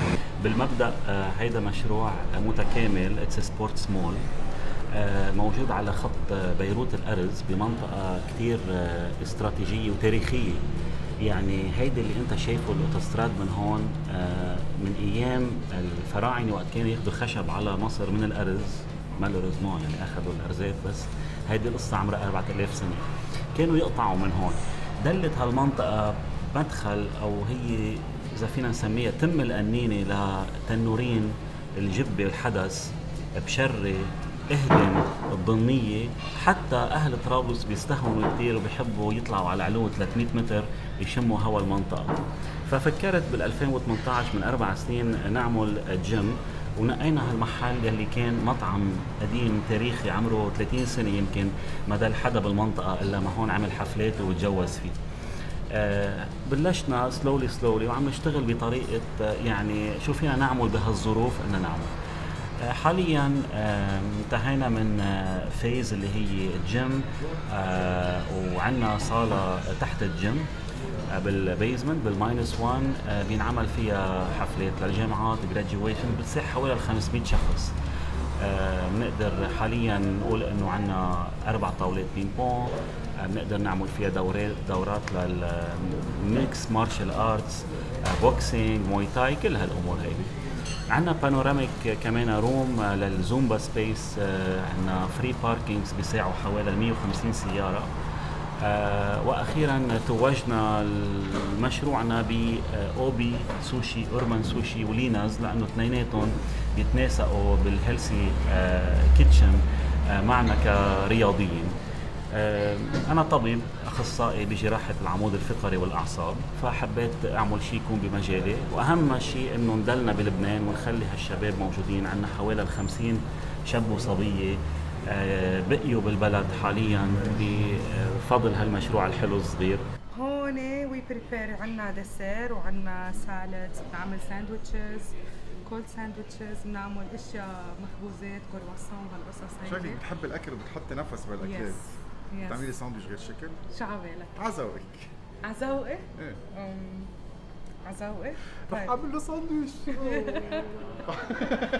مشروع متكامل. اتس سبورتس مول موجود على خط آه، بيروت الأرز بمنطقة كثير استراتيجية وتاريخية. يعني هيدي اللي أنت شايفه الأوتوستراد من هون من أيام الفراعنة وقت كانوا ياخذوا خشب على مصر من الأرز. ما الارزمون يعني أخذوا الأرزات بس. هيدي القصة عمرها 4000 سنة. كانوا يقطعوا من هون. دلت هالمنطقة مدخل أو هي إذا فينا نسميها تم القنينه لتنورين. الجبة الحدث بشرة اهدم الضنية. حتى أهل طرابلس بيستهونوا كثير وبيحبوا يطلعوا على علو 300 متر يشموا هوا المنطقة. ففكرت بال 2018 من أربع سنين نعمل جيم ونقينا هالمحل يلي كان مطعم قديم تاريخي عمره 30 سنة يمكن ما دل حدا بالمنطقة إلا ما هون عمل حفلات وتجوز فيه. بلشنا سلولي سلولي وعم نشتغل بطريقة آه يعني شو فينا نعمل بهالظروف انه نعمل. آه حاليا آه، انتهينا من فيز آه، اللي هي الجيم وعندنا صالة تحت الجيم بالبيزمنت بالماينس 1 بينعمل فيها حفلات للجامعات جراديويشن بتصير حوالي 500 شخص. بنقدر حاليا نقول إنه عندنا أربع طاولات بين بون بنقدر نعمل فيها دورات دورات للميكس مارشال ارتس بوكسينج موي تاي كل هالأمور هي عندنا بانوراميك كمان روم للزومبا سبيس عندنا فري باركينجز بيساعوا حوالي 150 سيارة. آه وأخيرا توجنا مشروعنا باوبي سوشي اورمان سوشي وليناز لأنه اثنيناتهم بيتناسقوا بالهيلثي آه كيتشن آه معنا كرياضيين. آه أنا طبيب أخصائي بجراحة العمود الفقري والأعصاب فحبيت أعمل شيء يكون بمجالي وأهم شيء إنه ندلنا بلبنان ونخلي هالشباب موجودين عندنا حوالي 50 شاب وصبية آه، بقيوا بالبلد حاليا بفضل هالمشروع الحلو الصغير. هون وي بريبير عندنا ديسير وعندنا سالد بنعمل ساندويتشز كولد ساندويتشز بنعمل أشياء مخبوزات كرواسون هالقصص هيك شكلك بتحب الأكل وبتحطي نفس بالأكل. يس بتعملي ساندويتش غير شكل؟ شو عبالك؟ عزوقك عزوقي؟ إيه عزوقي؟ رح. اعمل له ساندويش